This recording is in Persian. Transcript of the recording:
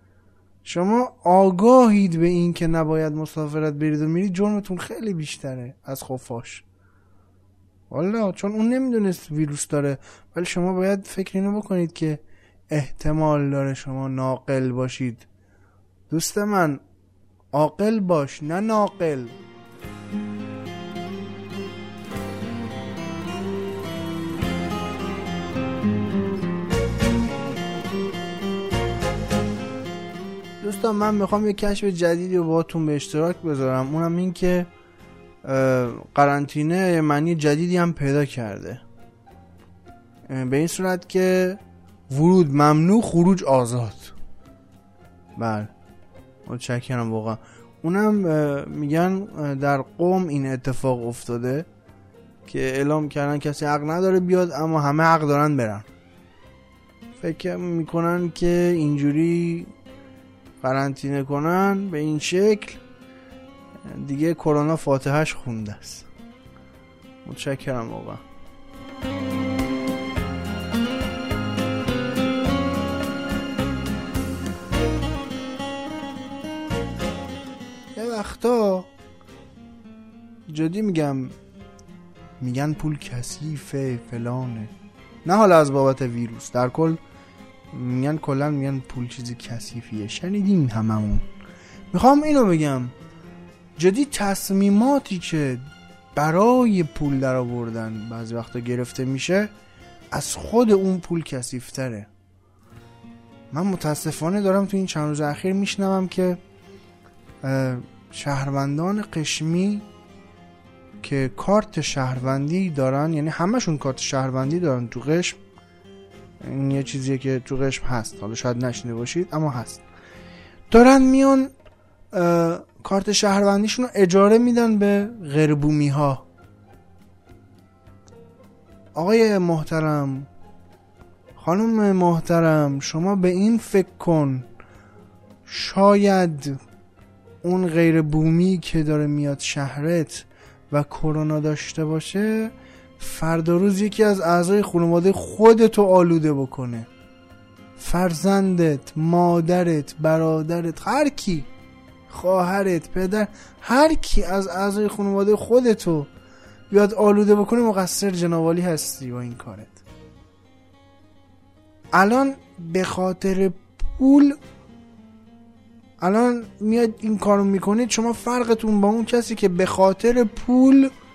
شما آگاهید به این که نباید مسافرت برید و میرید جرمتون خیلی بیشتره از خفاش. والا چون اون نمی‌دونست ویروس داره. ولی شما باید فکر اینو بکنید که احتمال داره شما ناقل باشید. دوست من عاقل باش نه ناقل. دوستان من می‌خوام یه کشف جدیدی رو باهاتون به اشتراک بذارم. اونم این که قرنطینه معنی جدیدی هم پیدا کرده. به این صورت که ورود ممنوع خروج آزاد. بله. متشکرم واقعا. اونم میگن در قوم این اتفاق افتاده که اعلام کردن کسی حق نداره بیاد اما همه حق دارن برن. فکر می‌کنن که اینجوری قرنطینه کنن به این شکل دیگه کرونا فاتحش خونده است. متشکرم واقعا یه وقتا جدی میگم میگن پول کثیفه فلانه. نه حالا از بابت ویروس در کل میگن کلا میگن پول چیزی کثیفیه. شنیدیم هممون. می‌خوام اینو بگم. جدی تصمیماتی که برای پول در آوردن بعضی وقتا گرفته میشه از خود اون پول کثیفتره. من متاسفانه دارم تو این چند روز اخیر میشنوم که شهروندان قشمی که کارت شهروندی دارن یعنی همشون کارت شهروندی دارن تو قشم این یه چیزیه که تو قشم هست. حالا شاید نشنیده باشید اما هست. دارن میان کارت شهروندیشون رو اجاره میدن به غیربومی ها آقای محترم خانم محترم شما به این فکر کن. شاید اون غیر بومی که داره میاد شهرت و کرونا داشته باشه فردا روز یکی از اعضای خانواده خودتو آلوده بکنه. فرزندت مادرت برادرت هر کی خواهرت پدر هر کی از اعضای خانواده خودتو بیاد آلوده بکنه مقصر جنابالی هستی با این کارت. الان به خاطر پول الان میاد این کارو می‌کنید شما فرقتون با اون کسی که به خاطر پول